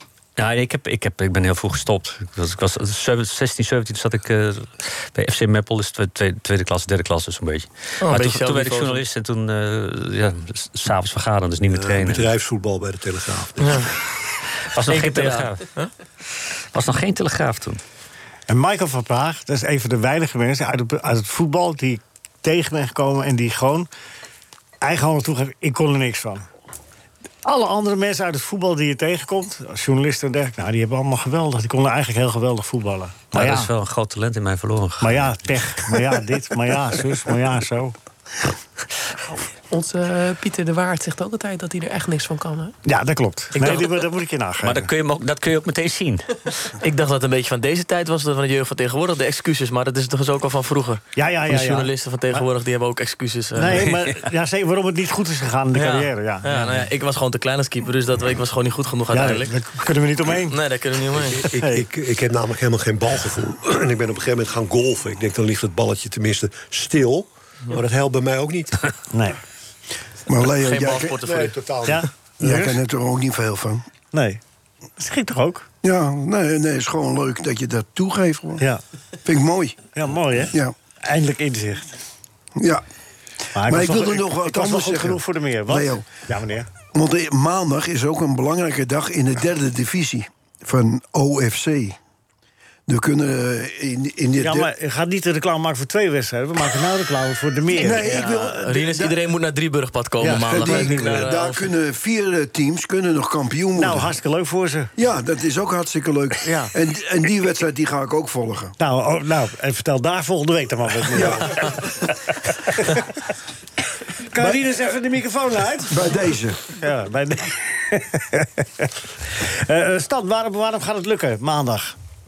Nou, ik, heb, ik, heb, ik ben heel vroeg gestopt. Ik was, ik was eh, 17, 16, 17 zat ik eh, bij FC Meppel, dus twe- tweede, tweede klas, derde klas, dus een beetje. Oh, maar beetje toen, toen werd ik zelfniveau. journalist en toen eh ja, s- s'avonds vergaderen, dus niet meer Eh, trainen. bedrijfsvoetbal bij de Telegraaf. was nog Eén geen keer per telegraaf. Was nog geen telegraaf toen. En Michael van Praag, dat is een van de weinige mensen uit het, uit het voetbal die ik tegen ben gekomen en die gewoon eigenhandig toegeeft: ik kon er niks van. Alle andere mensen uit het voetbal die je tegenkomt, als journalisten en dergelijke, nou, die hebben allemaal geweldig. Die konden eigenlijk heel geweldig voetballen. Maar Maar ja, dat is wel een groot talent in mij verloren gegaan. maar ja, tech, maar ja, dit, maar ja, zus, maar ja, zo. Onze eh, Pieter de Waard zegt ook altijd dat hij er echt niks van kan. Hè? Ja, dat klopt. Ik nee, dacht- die- dat moet ik je nageven. Maar dat kun, je, hem ook- dat kun je ook meteen zien. Ik dacht dat het een beetje van deze tijd was, dat van de jeugd van tegenwoordig, de excuses. Maar dat is toch eens ook al van vroeger. ja, ja, Van ja. de ja. journalisten van tegenwoordig, die hebben ook excuses. eh. Nee, maar ja, zeker waarom het niet goed is gegaan in de carrière. Ja, Ja, nou ja, ik was gewoon te klein als keeper, dus dat, ik was gewoon niet goed genoeg ja uiteindelijk. daar kunnen we niet omheen. Nee, daar kunnen we niet omheen. Ik, ik, ik heb namelijk helemaal geen balgevoel. En ik ben op een gegeven moment gaan golfen. Ik denk, dan ligt het balletje tenminste stil. Maar dat helpt bij mij ook niet. Nee. Maar Leo, Geen jij, balsporten voor u. totaal Ja? jij Joris? kent er ook niet veel van. Nee. Dat ging toch ook? Ja, nee, nee, is gewoon leuk dat je dat toegeeft. hoor. Ja. Vind ik mooi. Ja, mooi hè? Ja. Eindelijk inzicht. Ja. Maar ik was wilde nog ik, wat ik was wel anders goed zeggen. genoeg voor de meer. Wat? Leo. Ja, meneer. Want eh, maandag is ook een belangrijke dag in de derde divisie van OFC. Er kunnen eh, in, in de Ja, der- maar je gaat niet de reclame maken voor twee wedstrijden. We maken nou reclame voor de meer. Nee, ik wil. Ja, Rinus, iedereen moet naar Drieburgpad komen Ja, maandag. die- hè? die- Naar, eh, daar of- kunnen vier eh, teams kunnen nog kampioen worden. Nou, hartstikke leuk voor ze. ja, dat is ook hartstikke leuk. Ja. En, en die wedstrijd die ga ik ook volgen. Nou, oh, nou en vertel daar volgende week dan maar wat meer. Kan Rien eens even de microfoon uit? Bij deze. Ja, bij de... Eh, eh, Stan, waarom, waarom gaat het lukken maandag?